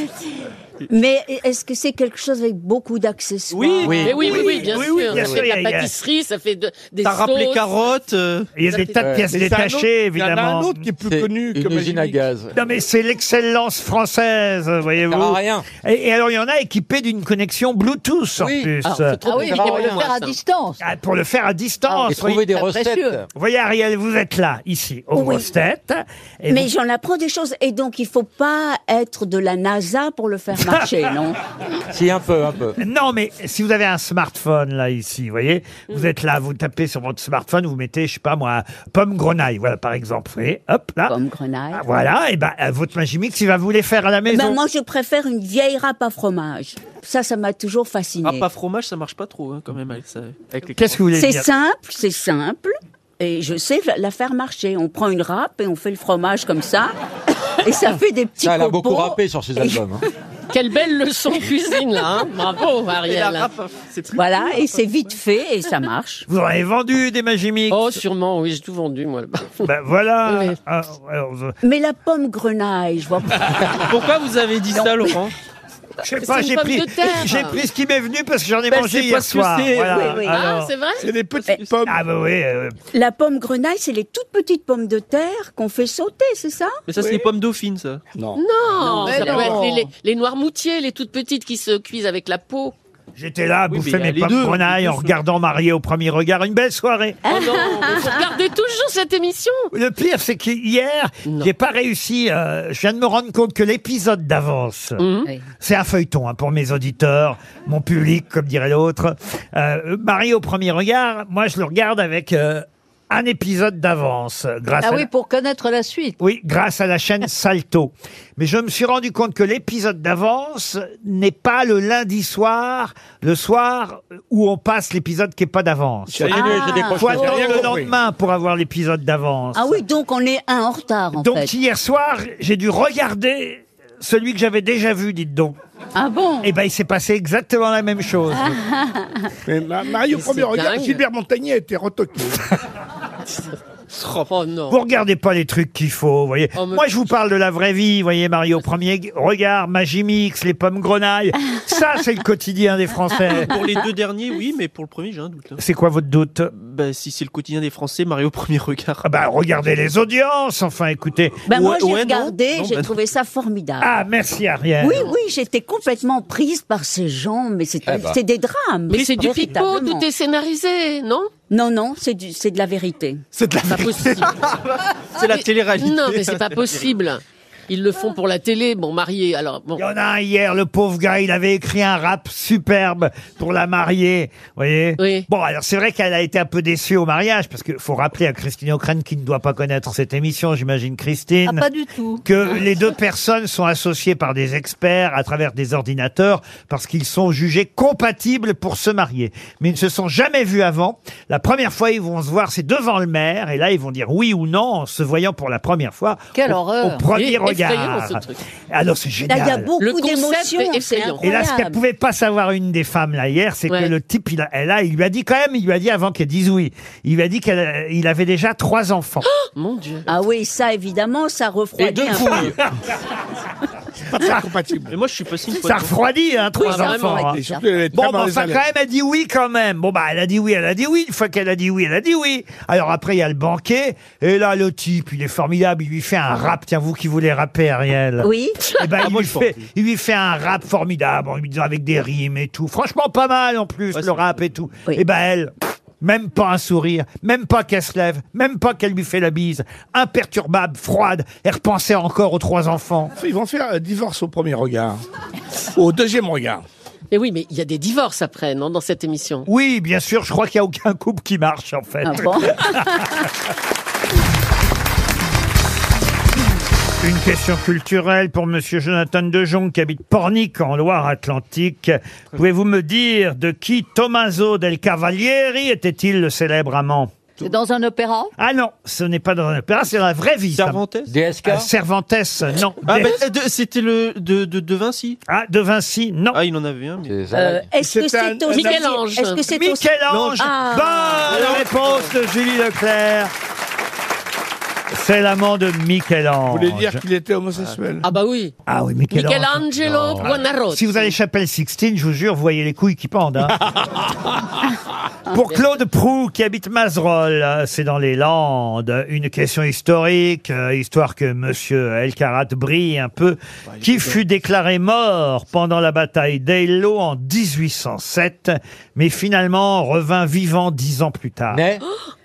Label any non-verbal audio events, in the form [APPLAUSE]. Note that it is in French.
Mais est-ce que c'est quelque chose avec beaucoup d'accessoires Oui, mais oui, oui, oui, bien sûr. il y a- La pâtisserie, ça fait de- des T'as rappelé sauces. carottes. Il y a des tas de pièces détachées, évidemment. C'est Une usine à gaz. Non, mais c'est l'excellence française, voyez-vous. rien. Et, et alors, il y en a équipés d'une connexion Bluetooth, en plus. ah oui, mais pour le faire à distance. Ah, pour le faire à distance. Ah, et trouver oui. des Très recettes. précieux. Vous voyez, Ariel, vous êtes là, ici, aux Oui. grosses têtes. Et Mais vous- j'en apprends des choses. Et donc, il faut pas être de la NASA pour le faire marcher, non Si, un peu, un peu. Non, mais si vous avez un smartphone, là, ici, vous voyez, Mm. vous êtes là, vous tapez sur votre smartphone, vous mettez, je sais pas moi, pomme grenaille, voilà, par exemple. Vous voyez, hop, là. Pomme grenaille. voilà, et ben, euh, votre Magimix, il va vous les faire Eh à la maison. Ben, moi, je préfère une vieille râpe à fromage. Ça, ça m'a toujours Ah, fasciné. pas fromage, ça marche pas trop hein, quand même avec ça. avec les Qu'est-ce que vous voulez C'est dire simple, c'est simple. Et je sais la- la faire marcher. On prend une râpe et on fait le fromage comme ça. Et ça fait des petits Ça, elle a copeaux. beaucoup rappé sur ses albums. hein. Quelle belle leçon de cuisine, là. hein. Bravo, Ariel. Voilà, et c'est vite fait et ça marche. Vous en avez vendu des Magimix Oh, sûrement, oui, j'ai tout vendu, moi, là-bas. [LAUGHS] Ben voilà. [LAUGHS] Oui. Ah, alors, je- Mais la pomme grenaille, je vois pas. [LAUGHS] Pourquoi vous avez dit ça, [LAUGHS] Laurent [LAUGHS] Je sais C'est pas, une j'ai pomme pris, de terre. j'ai pris ce qui m'est venu parce que j'en ai Ben, mangé c'est hier parce que soir. c'est- voilà. oui, oui. Ah, Alors- c'est vrai C'est des petites pommes. Ah bah oui. euh, La pomme grenaille, c'est les toutes petites pommes de terre qu'on fait sauter, c'est ça Mais ça, c'est les pommes dauphines, ça. Non. Non, mais ça peut non. être les, les, les noirmoutiers, les toutes petites qui se cuisent avec la peau. J'étais là à Oui, bouffer mais il y a mes les pommes deux, grenailles les en deux. regardant Marié au premier regard. Une belle soirée. Ah. Oh non, mais vous regardez toujours cette émission Le pire, c'est qu'hier, j'ai pas réussi. euh, je viens de me rendre compte que l'épisode d'avance, Mmh. euh, c'est un feuilleton hein, pour mes auditeurs, mon public, comme dirait l'autre. Euh, Marie au premier regard, moi je le regarde avec euh, un épisode d'avance euh, grâce Ah à oui, pour connaître la suite. Oui, grâce à [LAUGHS] la chaîne Salto. Mais je me suis rendu compte que l'épisode d'avance n'est pas le lundi soir, le soir où on passe l'épisode qui n'est pas d'avance. Ça y est, Ah. j'ai Il décroché. faut attendre J'ai rien le compris. lendemain pour avoir l'épisode d'avance. Ah oui, donc on est un en retard, en donc [LAUGHS] fait. hier soir, j'ai dû regarder celui que j'avais déjà vu, dites donc. Ah bon Eh ben, il s'est passé exactement la même chose. Ah. Ah. Mais Ma- Mario, Mais premier c'est regard, dingue. Gilbert Montagnier a été retoqué. Oh non. Vous regardez pas les trucs qu'il faut, vous voyez. Oh, mais- Moi, je vous parle de la vraie vie, vous voyez, Mario. Premier gu- regard, Magimix, les [LAUGHS] pommes grenailles. Ça, c'est le quotidien des Français. [LAUGHS] Pour les deux derniers, oui, mais pour le premier, j'ai un doute. là. C'est quoi votre doute Bah, si c'est le quotidien des Français, Mario au premier regard. Ah bah, regardez les audiences, enfin, écoutez. Ben moi, Ouais, j'ai ouais, non. regardé, Non, j'ai ben non. trouvé ça formidable. Ah, merci Ariel. Oui, oui, j'étais complètement prise par ces gens, mais c'est Eh ben. c'est des drames. Mais c'est du pipeau, véritablement. tout est scénarisé, non Non, non, c'est du- c'est de la vérité. C'est pas [LAUGHS] possible. C'est la télé-réalité. Non, mais c'est pas possible. Ils le font pour la télé, bon, marié, alors bon. Il y en a un hier, le pauvre gars, il avait écrit un rap superbe pour la mariée, vous voyez Oui. Bon, alors c'est vrai qu'elle a été un peu déçue au mariage, parce qu'il faut rappeler à Christine O'Crane, qui ne doit pas connaître cette émission, j'imagine Christine. Ah, pas du tout. que les deux personnes sont associées par des experts à travers des ordinateurs parce qu'ils sont jugés compatibles pour se marier. Mais ils ne se sont jamais vus avant. La première fois, ils vont se voir, c'est devant le maire, et là, ils vont dire oui ou non en se voyant pour la première fois. Quelle au- horreur. Au premier Et- regard. effrayant, ce truc. Alors, c'est Là, il y a génial. Le beaucoup concept d'émotions, est c'est effrayant. incroyable. Et là, ce qu'elle pouvait pas savoir une des femmes là hier, c'est que Ouais. le type, il a, elle a, il lui a dit quand même, il lui a dit avant qu'elle dise oui, il lui a dit qu'il avait déjà trois enfants. [LAUGHS] Mon Dieu. Ah oui, ça, évidemment, ça Et refroidit deux un peu. fouilles. Pas compatible. Mais moi, je suis passé une fois. Ça refroidit, hein, trois vraiment, enfants. hein. Et surtout, elle est Bon, très bah, mauvaise enfin, à quand l'aise. même, elle dit oui quand même. Bon, bah, elle a dit oui, elle a dit oui. Une fois qu'elle a dit oui, elle a dit oui. Alors après, il y a le banquet. Et là, le type, il est formidable. Il lui fait un rap. Tiens, vous qui voulez rapper, Ariel. Oui, Eh [LAUGHS] ben, il, Ah, moi, lui je fait, pense. il lui fait un rap formidable en lui disant avec des rimes et tout. Franchement, pas mal en plus, Ouais, le c'est- rap et tout. Oui. Et ben, elle. pff, Même pas un sourire, même pas qu'elle se lève, même pas qu'elle lui fait la bise. Imperturbable, froide, elle repensait encore aux trois enfants. Ils vont faire un divorce au premier regard. Au deuxième regard. Mais oui, mais il y a des divorces après, non, dans cette émission. Oui, bien sûr, je crois qu'il n'y a aucun couple qui marche en fait. ah bon [LAUGHS] Une question culturelle pour Monsieur Jonathan Dejon qui habite Pornic en Loire-Atlantique. Pouvez-vous me dire de qui Tommaso del Cavalieri était-il le célèbre amant C'est dans un opéra Ah non, ce n'est pas dans un opéra, c'est dans la vraie vie. ça. Cervantes DSK Ah, Cervantes, non. Ah, Des- bah, euh, de- c'était le de, de, de Vinci. Ah, De Vinci, non. Ah, il en avait un. Mais... C'est Euh, Zalaï. Est-ce que C'est un- c'est aussi... Michel-Ange. Est-ce que c'est aussi... Michel-Ange. Ah. Bonne réponse de Julie Leclerc. C'est l'amant de Michel-Ange. Vous voulez dire qu'il était homosexuel Ah bah oui. [LAUGHS] Ah oui, Michel-Ange. Michelangelo Buonarroti. Ah. Si vous allez Chapelle Sixtine, je vous jure, vous voyez les couilles qui pendent. hein. Pour Claude Prou, qui habite Mazerolles, euh, c'est dans les Landes, une question historique, euh, histoire que Monsieur Elkarat brille un peu, qui fut déclaré mort pendant la bataille d'Eylau en 1807, mais finalement revint vivant dix ans plus tard.